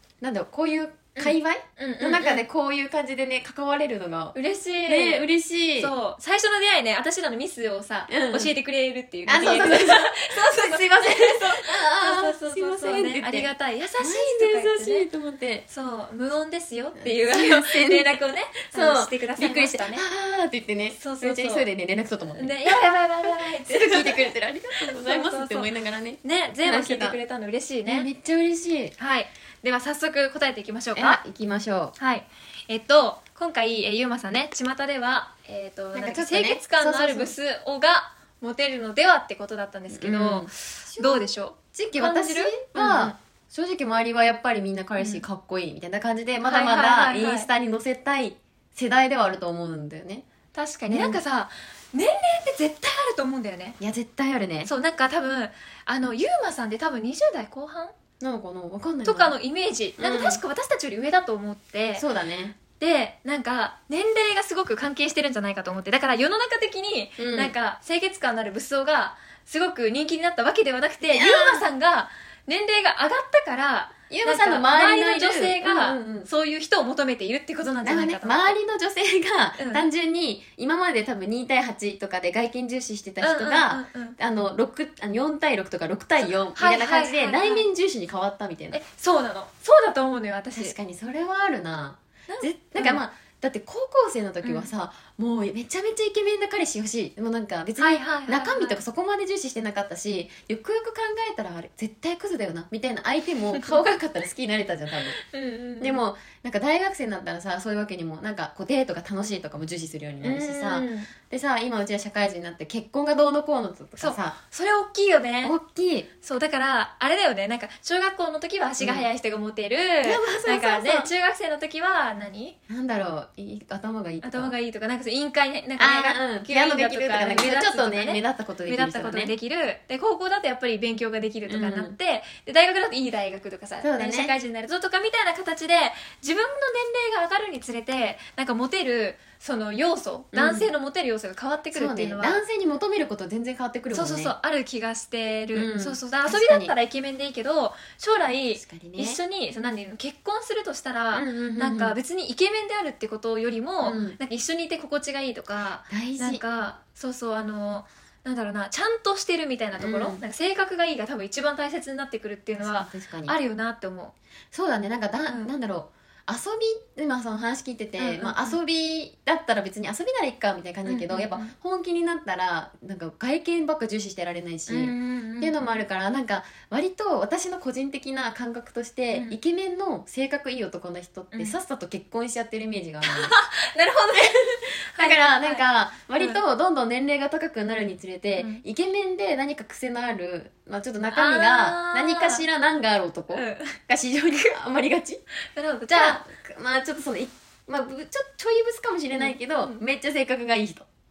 なんだろうこういう界隈うんうんの中でこういう感じでね関われるのが、嬉しい。ね嬉しいそう。最初の出会いね、私らのミスをさ、うん教えてくれるっていう。あそうそうそうそうそうすいませんそうそうそうそうすいませんって言ってありがたい。優しいマとか言ってジで優しねいと思ってそう、無音ですよっていう あの連絡をね、あのしてくださいびっまくりししてあたね。ーって言ってねそうそうそうめっちゃ急いでね連絡取ったもんねね、やばいやばいやばいやばいっすて。ぐ聞いてくれてるありがとうございますって思いながらねね、全部聞いてくれたの嬉しいねめね。っちゃ嬉しいはい。では早速答えていきましょうえか。行きましょはい。えっと、今回、えーゆうまさんね、巷では、えっ、と、なんかなんちかょっとね清潔感のあるそブうスをがモテるのではってことだったんですけど、うんどうでしょう地域感じ私るは、うんうん正直周りはやっぱりみんな彼う氏んかっこいいみたいな感じでまだまはだいはいイはいはいンスタに載せたい世代ではあると思うんだよねう確かに、うんなんかさ、年齢って絶対あると思うんだよね。いや絶対あるねそう、なんか多分、あの、ゆうまさんって多分20代後半なのかなわかんないなとかのイメージ、なんうんか確か私たちより上だと思って、そうだねで、なんか、年齢がすごく関係してるんじゃないかと思って、だから世の中的に、うんなんか、清潔感のある仏像が、すごく人気になったわけではなくて、やゆうまさんが、年齢が上がったから、ゆうまさんの周りのなんか周りのうんうん女性うんが、そういう人を求めているってことなんじだゃなからいねかと思って。周りの女性うんが単純に今まで多分2対8とかで外見重視してた人がうんうんうんうんあの6あの4対6とか6対4みたいな感じはいではいはいはい内面重視に変わったみたいなえ、そうなの。そうだと思うのよ、私。確かにそれはあるななんぜなんかまあだって高校生の時はさ、もうめちゃめちゃイケメンな彼氏欲しいでもなんか別にはいはいはいはい中身とかそこまで重視してなかったしよくよく考えたらあれ絶対クズだよなみたいな相手も顔が良かったら好きになれたじゃん多分うん うんうんで、もなんか大学生になったらさそういうわけにもなんかこうデートが楽しいとかも重視するようになるしさ、うんでさ今うちら社会人になって結婚がどうのこうのとかさそれ大きいよね。大きいそうだからあれだよねなんか小学校の時は足が速い人がモテる、そうそうそなうんかね中学生の時は何なんだろういい頭がいいとか頭がいいとかなんかそう委員会ねなんかねあーうん学級委ピア員ノだできるとかなんかちょっとね目立ったことで目き立ったる人がことねができるで高校だとやっぱり勉強ができるとかになって、で大学だといい大学とかさ、そうだね社会人になるぞとかみたいな形で自分の年齢が上がるにつれてなんかモテるその要素うん男性のモテる要素が変わってくるそうっていうねのは、男性に求めること全然変わってくるもそんうねそうそうある気がしてる、うんそうそうだから遊びだったらイケメンでいいけど将来確かにね一緒にその何ていうの結婚するとしたら、うんうんうんうんなんか別にイケメンであるってことよりも、うんなんか一緒にいて心地がいいとか、大事なんかそうそうあのなんだろうなちゃんとしてるみたいなところ、うんなんか性格がいいが多分一番大切になってくるっていうのは確かにあるよなって思うそうだねなんかだ、うんなんだろう遊び今その話聞いてて、うんうんうんまあ、遊びだったら別に遊びならいっかみたいな感じだけど、うんうんうんやっぱ本気になったらなんか外見ばっか重視してられないし、っていうのもあるからなんか割と私の個人的な感覚として、うんイケメンの性格いい男の人っうてんさっさと結婚しちゃってるイメージがあるのね、なるほどねだからなんか割とどんどん年齢が高くなるにつれて、うんイケメンで何か癖のある、まあ、ちょっと中身あがー何かしら難がある男 うんが市場に余り がちなるほどじゃあまあちょっとそのいまあ、ぶちょちょいブスかもしれないけど、うんめっちゃ性格がいい人